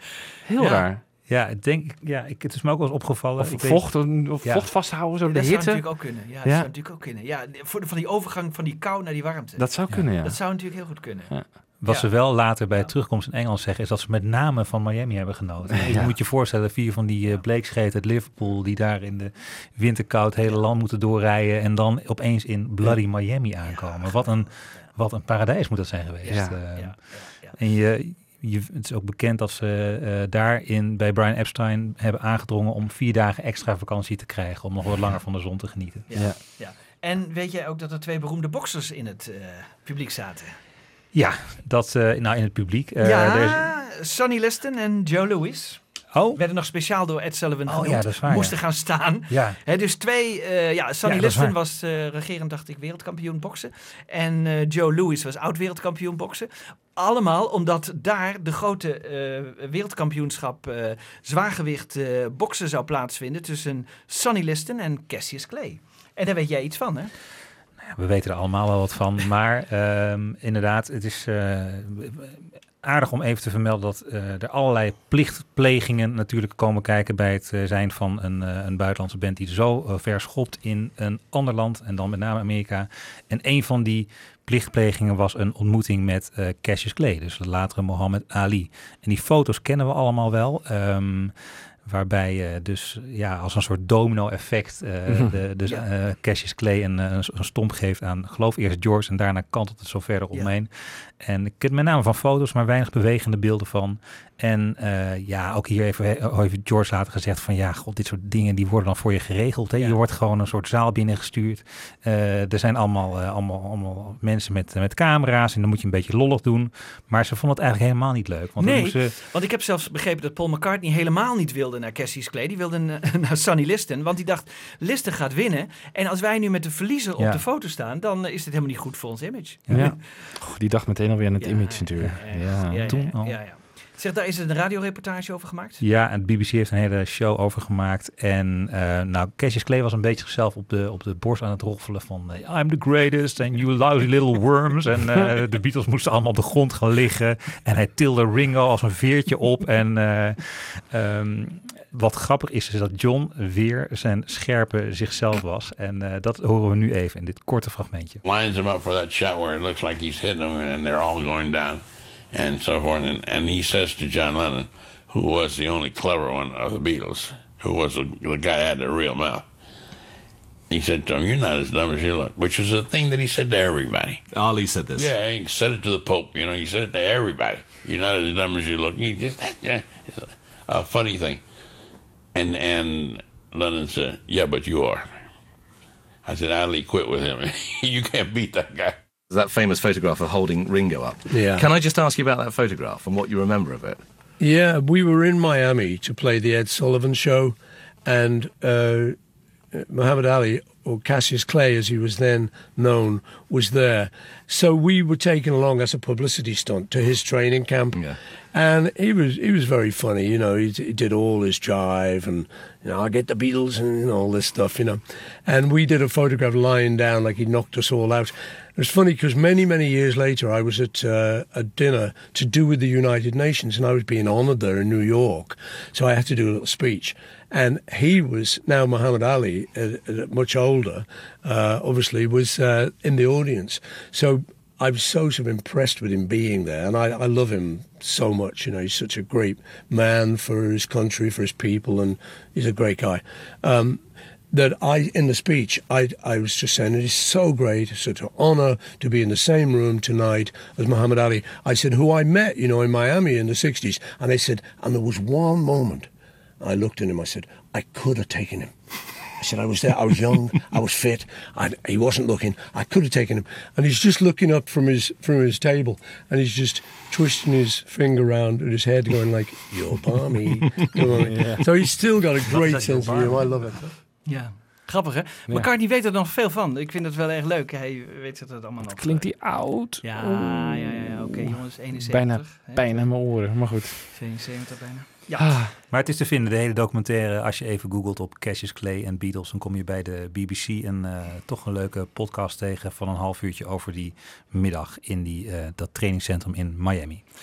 Heel Ja. raar. Ja, ik denk, ja, ik, het is me ook wel eens opgevallen. Of Ik weet- vocht, of Ja. vocht vasthouden, zo Ja, de dat zou natuurlijk ook kunnen. Ja, dat Ja. zou natuurlijk ook kunnen. Ja, voor de, van die overgang van die kou naar die warmte. Dat zou kunnen, ja. Dat zou natuurlijk heel goed kunnen. Wat Ja. ze wel later bij terugkomst in Engeland zeggen, is dat ze met name van Miami hebben genoten. Ja. Je moet je voorstellen, vier van die uh, bleekscheten uit Liverpool, die daar in de winterkoud hele land moeten doorrijden en dan opeens in Bloody Miami aankomen. Wat, een, wat een paradijs moet dat zijn geweest. Eh, En je, je, het is ook bekend dat ze eh, daarin bij Brian Epstein hebben aangedrongen om vier dagen extra vakantie te krijgen, om nog wat langer van de zon te genieten. Ja. Ja. En weet jij ook dat er twee beroemde boxers in het eh, publiek zaten? Ja, dat eh, nou in het publiek. eh, ja, is- Sonny Liston en Joe Louis. Oh. Werden nog speciaal door Ed Sullivan Oh, genoemd. ja, dat is waar, Moesten ja. gaan staan. Ja. Dus twee, eh, ja, Sonny Ja, Liston was eh, regerend, dacht ik, wereldkampioen boksen. En Joe Louis was oud-wereldkampioen boksen. Allemaal omdat daar de grote wereldkampioenschap zwaargewicht boksen zou plaatsvinden tussen Sonny Liston en Cassius Clay. En daar weet jij iets van, hè? We weten er allemaal wel wat van. Maar ehm, inderdaad, het is eh, aardig om even te vermelden dat eh, er allerlei plichtplegingen natuurlijk komen kijken bij het eh, zijn van een, een buitenlandse band die zo ver schopt in een ander land en dan met name Amerika. En een van die plichtplegingen was een ontmoeting met Cassius Clay, dus de latere Muhammad Ali. En die foto's kennen we allemaal wel. Ehm, Waarbij je dus ja, als een soort domino-effect eh, Mhm. de, dus, Ja. eh, Cassius Clay een, eh, een, een stomp geeft aan, geloof eerst George en daarna kantelt het zo verder Ja. omheen. En ik ken met name van foto's, maar weinig bewegende beelden van. En eh, ja, ook hier even, he- heeft George later gezegd van ja, god, dit soort dingen die worden dan voor je geregeld. Hè? Je wordt gewoon een soort zaal binnengestuurd. Eh, er zijn allemaal, eh, allemaal, allemaal mensen met, met camera's en dan moet je een beetje lollig doen. Maar ze vonden het eigenlijk helemaal niet leuk. Want dan nee, moesten- want ik heb zelfs begrepen dat Paul McCartney helemaal niet wilde naar Cassius Clay. Die wilde naar Sonny Liston, want die dacht, Liston gaat winnen. En als wij nu met de verliezer op de foto staan, dan is dit helemaal niet goed voor ons image. Ja. Die dacht meteen alweer aan het image natuurlijk. Ja, Ja, ja, toen ja, al. ja, ja. Zeg, daar is er een radioreportage over gemaakt? Ja, en de BBC heeft een hele show over gemaakt. En eh, nou, Cassius Clay was een beetje zichzelf op de, op de borst aan het roffelen van... eh, I'm the greatest and you lousy little worms. En eh, de Beatles moesten allemaal op de grond gaan liggen. En hij tilde Ringo als een veertje op. En eh, ehm, wat grappig is, is dat John weer zijn scherpe zichzelf was. En eh, dat horen we nu even in dit korte fragmentje. lines him up for that shot where it looks like he's hitting them and they're all going down and so forth. And, and he says to John Lennon, who was the only clever one of the Beatles, who was the, the guy had the real mouth. He said to him, You're not as dumb as you look, which was a thing that he said to everybody. Ali said this. Yeah, he said it to the Pope, you know, he said it to everybody. You're not as dumb as you look. He just, yeah, it's a, a funny thing. And, and Lennon said, Yeah, but you are. I said, Ali, quit with him. you can't beat that guy. That famous photograph of holding Ringo up. Yeah. Can I just ask you about that photograph and what you remember of it? Yeah, we were in Miami to play the Ed Sullivan show, and uh, Muhammad Ali, or Cassius Clay as he was then known, was there. So we were taken along as a publicity stunt to his training camp. And he was he was very funny, you know. He, he did all his jive and you know I get the Beatles and you know all this stuff, you know. And we did a photograph lying down like he knocked us all out. It was funny because many many years later I was at uh, a dinner to do with the United Nations and I was being honoured there in New York, so I had to do a little speech. And he was now Muhammad Ali, uh, much older, uh, obviously was uh, in the audience. So I was so sort of impressed with him being there, and I, I love him so much. You know, he's such a great man for his country, for his people, and he's a great guy. Um, that I, in the speech, I, I was just saying it is so great, such an honour to be in the same room tonight as Muhammad Ali. I said, who I met, you know, in Miami in the 60s. And they said, and there was one moment I looked at him, I said, I could have taken him. I said, I was there, I was young, I was fit, I, he wasn't looking, I could have taken him. And he's just looking up from his from his table and he's just twisting his finger around at his head, going like, you're balmy. Yeah. So he's still got a great sense of humor, I love it. Ja. Grappig, hè? McCartney weet er nog veel van. Ik vind het wel erg leuk. Hij weet het allemaal nog. Klinkt die oud? Ja, ja, ja, ja. Oké, jongens, 71. Bijna aan mijn oren, maar goed. 72 bijna. Ja. Maar het is te vinden, de hele documentaire. Als je even googelt op Cassius Clay en Beatles, dan kom je bij de BBC een eh, toch een leuke podcast tegen van een half uurtje over die middag in die, eh, dat trainingscentrum in Miami.